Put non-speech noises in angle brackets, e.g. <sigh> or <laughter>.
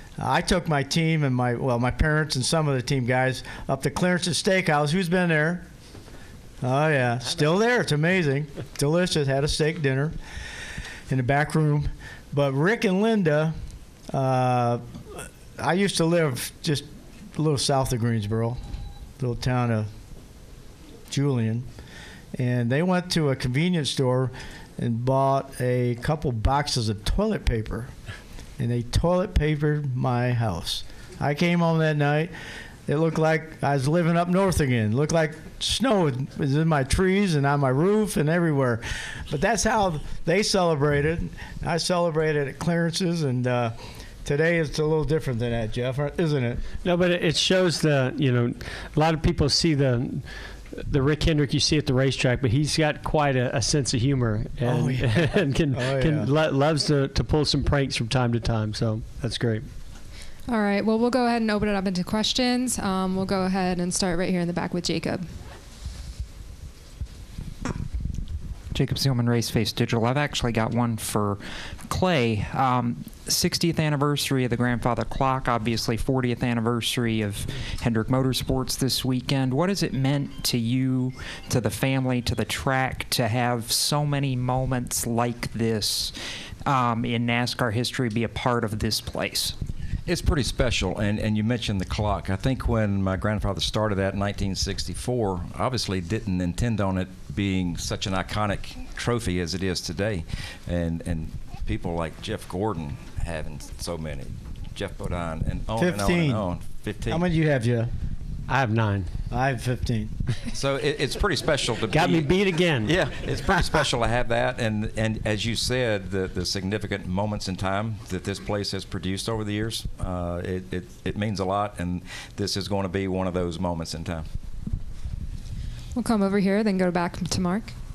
I took my team and my well, my parents and some of the team guys up to Clarence's Steakhouse. Who's been there? Oh yeah, still there. It's amazing, delicious. Had a steak dinner in the back room. But Rick and Linda, uh, I used to live just a little south of Greensboro, little town of Julian, and they went to a convenience store and bought a couple boxes of toilet paper, and they toilet papered my house. I came home that night. It looked like I was living up north again. It looked like snow was in my trees and on my roof and everywhere. But that's how they celebrated. I celebrated at Clarence's, and uh, today it's a little different than that, Jeff, isn't it? No, but it shows the you know a lot of people see the the Rick Hendrick you see at the racetrack, but he's got quite a, a sense of humor and, oh, yeah. <laughs> and can, oh, can yeah. lo- loves to, to pull some pranks from time to time. So that's great. All right. Well, we'll go ahead and open it up into questions. Um, we'll go ahead and start right here in the back with Jacob. Jacob Seelman, Race Face Digital. I've actually got one for Clay. Um, 60th anniversary of the grandfather clock, obviously 40th anniversary of Hendrick Motorsports this weekend. What has it meant to you, to the family, to the track to have so many moments like this um, in NASCAR history be a part of this place? It's pretty special, and, and you mentioned the clock. I think when my grandfather started that in 1964, obviously didn't intend on it being such an iconic trophy as it is today, and and people like Jeff Gordon having so many, Geoff Bodine, and on and on 15. and on. 15. How many do you have, Jeff? I have nine. I have 15. <laughs> So it, it's pretty special to Got be, me beat again. <laughs> Yeah, it's pretty <laughs> special to have that, and and as you said, the the significant moments in time that this place has produced over the years, uh, it, it it means a lot, and this is going to be one of those moments in time. We'll come over here, then go back to Mark.